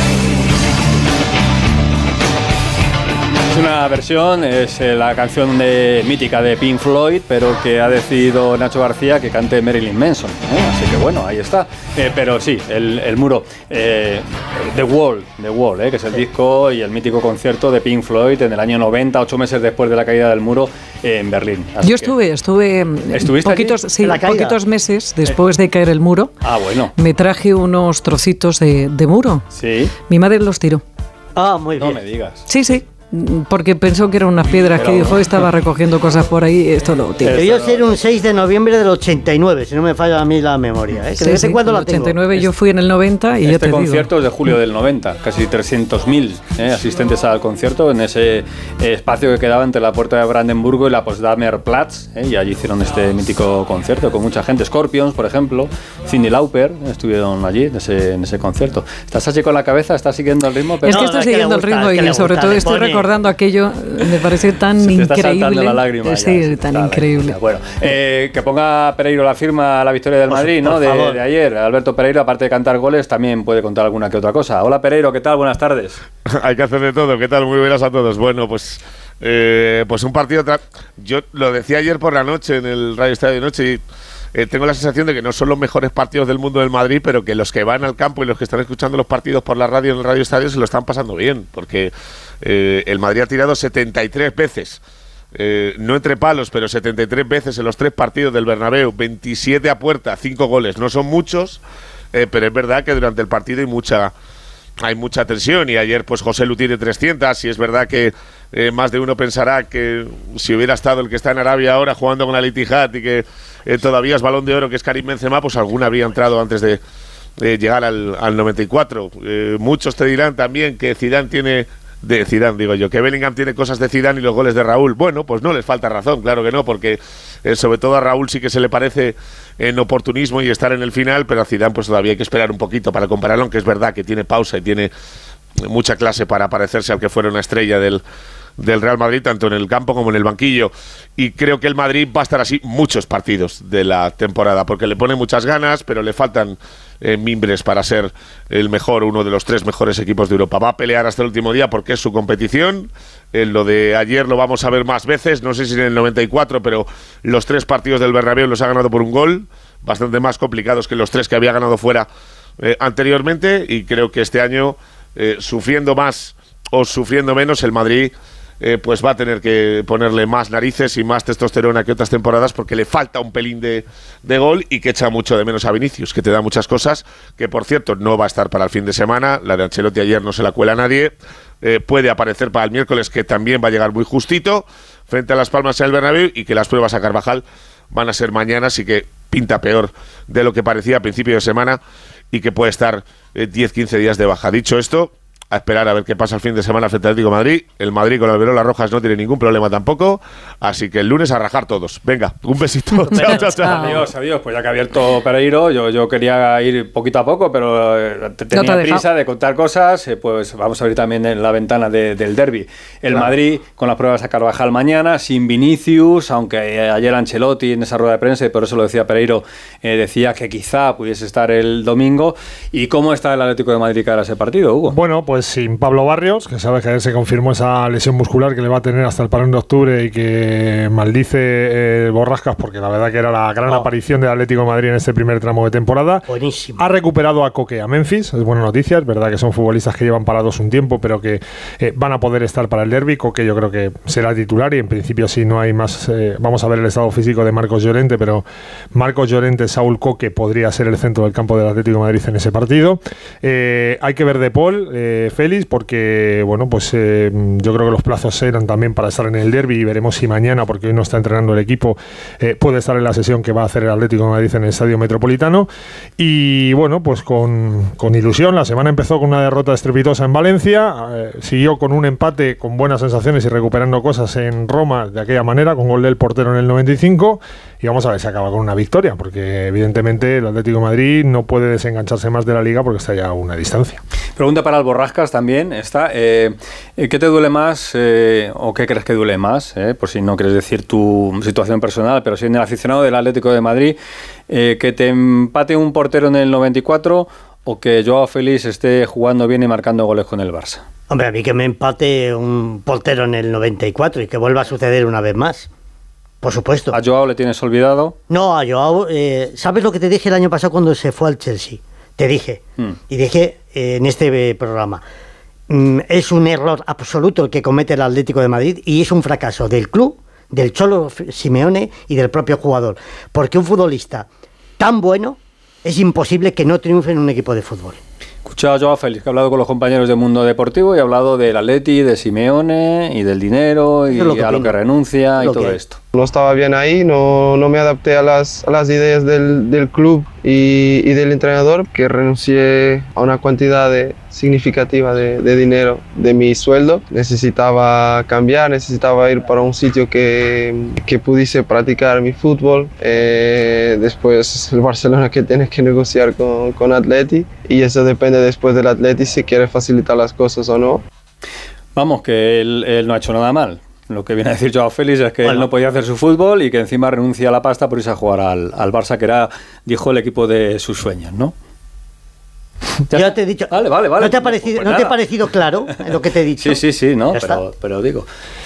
Es una versión, es eh, la canción de, mítica de Pink Floyd, pero que ha decidido Nacho García que cante Marilyn Manson. ¿eh? Así que bueno, ahí está. Eh, pero sí, el, el muro, eh, The Wall, The Wall, ¿eh? que es el disco y el mítico concierto de Pink Floyd en el año 90, ocho meses después de la caída del muro eh, en Berlín. Así Yo que- estuve, estuve mm, ¿Estuviste poquitos, allí? sí, En la caída. poquitos meses después de caer el muro, Ah, bueno. me traje unos trocitos de, de muro. Sí. Mi madre los tiró. Ah, muy No bien. me digas. Sí, sí. porque pensó que eran unas piedras Pero que dijo bueno. estaba recogiendo cosas por ahí, esto lo tiene. Debió ser un 6 de noviembre del 89, si no me falla a mí la memoria. ¿eh? Que Sí, de vez en sí, cuando en la el tengo. 89 yo fui en el 90 y ya Este te concierto es de julio del 90, casi 300.000 eh, asistentes al concierto en ese eh, espacio que quedaba entre la puerta de Brandenburgo y la Potsdamer Platz, eh, y allí hicieron este mítico concierto con mucha gente. Scorpions, por ejemplo, Cindy Lauper eh, estuvieron allí en ese, en ese concierto. Estás así con la cabeza, estás siguiendo el ritmo, digo. pero Es que No, estoy es que le siguiendo el gusta, ritmo es que y le sobre gusta, todo le estoy pone- recordando aquello, eh, me parece tan Se te está saltando increíble. la lágrima. Eh, ya, sí, se te tan está la increíble. lágrima. Bueno, eh, que ponga Pereiro la firma a la victoria del Por su- Madrid, ¿no? por De, favor. de ayer. Alberto Pereiro, aparte de cantar goles, también puede contar alguna que otra cosa. Hola Pereiro, ¿qué tal? Buenas tardes. Hay que hacer de todo. ¿Qué tal? Muy buenas a todos. Bueno, pues, eh, pues un partido. tra- Yo lo decía ayer por la noche en el Radio Estadio de Noche y eh, tengo la sensación de que no son los mejores partidos del mundo del Madrid, pero que los que van al campo y los que están escuchando los partidos por la radio en el Radio Estadio se lo están pasando bien, porque eh, el Madrid ha tirado 73 veces. eh, no entre palos, pero 73 veces en los tres partidos del Bernabéu, 27 a puerta, 5 goles. No son muchos, eh, pero es verdad que durante el partido hay mucha, hay mucha tensión y ayer pues José Lu tiene 300 y es verdad que eh, más de uno pensará que si hubiera estado el que está en Arabia ahora jugando con Al Tijat y que eh, todavía es balón de oro que es Karim Benzema pues alguna habría entrado antes de eh, llegar al, al 94 Eh, muchos te dirán también que Zidane tiene de Zidane digo yo que Bellingham tiene cosas de Zidane y los goles de Raúl bueno pues no les falta razón claro que no porque eh, sobre todo a Raúl sí que se le parece en oportunismo y estar en el final, pero a Zidane pues todavía hay que esperar un poquito para compararlo, aunque es verdad que tiene pausa y tiene mucha clase para parecerse al que fuera una estrella del, del Real Madrid, tanto en el campo como en el banquillo. Y creo que el Madrid va a estar así muchos partidos de la temporada, porque le pone muchas ganas, pero le faltan eh, mimbres para ser el mejor, uno de los tres mejores equipos de Europa. Va a pelear hasta el último día porque es su competición. Eh, lo de ayer lo vamos a ver más veces, no sé si en el 94, pero los tres partidos del Bernabéu los ha ganado por un gol, bastante más complicados que los tres que había ganado fuera eh, anteriormente y creo que este año, eh, sufriendo más o sufriendo menos, el Madrid eh, pues va a tener que ponerle más narices y más testosterona que otras temporadas porque le falta un pelín de, de gol y que echa mucho de menos a Vinicius, que te da muchas cosas, que por cierto no va a estar para el fin de semana, la de Ancelotti ayer no se la cuela a nadie, eh, puede aparecer para el miércoles que también va a llegar muy justito frente a Las Palmas en el Bernabéu y que las pruebas a Carvajal van a ser mañana, así que pinta peor de lo que parecía a principio de semana y que puede estar eh, 10-15 días de baja. Dicho esto, a esperar a ver qué pasa el fin de semana frente al Atlético de Madrid. El Madrid con las rojas no tiene ningún problema tampoco, así que el lunes a rajar todos. Venga, un besito. chao, chao, chao. Adiós, adiós. Pues ya que ha abierto Pereiro, yo, yo quería ir poquito a poco, pero eh, te- No te tenía ha dejado. prisa de contar cosas. eh, Pues vamos a abrir también en la ventana de- del derby. El Madrid con las pruebas a Carvajal mañana, sin Vinicius, aunque eh, ayer Ancelotti en esa rueda de prensa, y por eso lo decía Pereiro, eh, decía que quizá pudiese estar el domingo. ¿Y cómo está el Atlético de Madrid cara a ese partido, Hugo? Bueno, pues sin Pablo Barrios, que sabes que ayer se confirmó esa lesión muscular que le va a tener hasta el parón de octubre y que maldice eh, Borrascas porque la verdad que era la gran aparición del Atlético de Madrid en este primer tramo de temporada. Buenísimo. Ha recuperado a Coque y a Memphis, es buena noticia, es verdad que son futbolistas que llevan parados un tiempo, pero que eh, van a poder estar para el derby. Coque yo creo que será titular y en principio si no hay más, eh, vamos a ver el estado físico de Marcos Llorente, pero Marcos Llorente, Saúl Coque podría ser el centro del campo del Atlético de Madrid en ese partido. Eh, hay que ver de Paul, eh, Félix, porque bueno, pues eh, yo creo que los plazos eran también para estar en el derby y veremos si mañana, porque hoy no está entrenando el equipo, eh, puede estar en la sesión que va a hacer el Atlético de Madrid en el Estadio Metropolitano. Y bueno, pues con, con ilusión, la semana empezó con una derrota estrepitosa en Valencia, eh, siguió con un empate con buenas sensaciones y recuperando cosas en Roma de aquella manera, con gol del portero en el 95, y vamos a ver si acaba con una victoria, porque evidentemente el Atlético de Madrid no puede desengancharse más de la liga porque está ya a una distancia. Pregunta para el Borrascas también. Está, eh, eh, ¿Qué te duele más eh, o qué crees que duele más? eh? por si no quieres decir tu situación personal, pero siendo el aficionado del Atlético de Madrid, eh, que te empate un portero en el 94 o que Joao Félix esté jugando bien y marcando goles con el Barça. Hombre, a mí que me empate un portero en el 94 y que vuelva a suceder una vez más. Por supuesto. A Joao le tienes olvidado. No, a Joao, eh, ¿sabes lo que te dije el año pasado cuando se fue al Chelsea? Te dije, Hmm. y dije eh, en este eh, programa, mm, es un error absoluto el que comete el Atlético de Madrid y es un fracaso del club, del Cholo F- Simeone y del propio jugador. Porque un futbolista tan bueno es imposible que no triunfe en un equipo de fútbol. escuchado a Joao Félix, que ha hablado con los compañeros del mundo deportivo y ha hablado del Atleti, de Simeone y del dinero y Es lo que a lo opino. que renuncia y Lo que todo hay. esto. No estaba bien ahí, no, no me adapté a las, a las ideas del, del club y, y del entrenador, que renuncié a una cantidad de- significativa de, de dinero de mi sueldo. Necesitaba cambiar, necesitaba ir para un sitio que, que pudiese practicar mi fútbol. Eh, después el Barcelona que tiene que negociar con, con Atleti y eso depende después del Atleti si quiere facilitar las cosas o no. Vamos, que él, él no ha hecho nada mal. Lo que viene a decir Joao Félix es que él Bueno. no podía hacer su fútbol y que encima renuncia a la pasta por irse a jugar al, al Barça, que era, dijo, el equipo de sus sueños, ¿no? Ya Yo está. te he dicho. Vale, vale, vale. ¿No te ha Pues parecido, pues ¿no te ha nada. parecido claro lo que te he Sí, dicho? sí, sí, ¿no? Ya está. Pero, pero digo,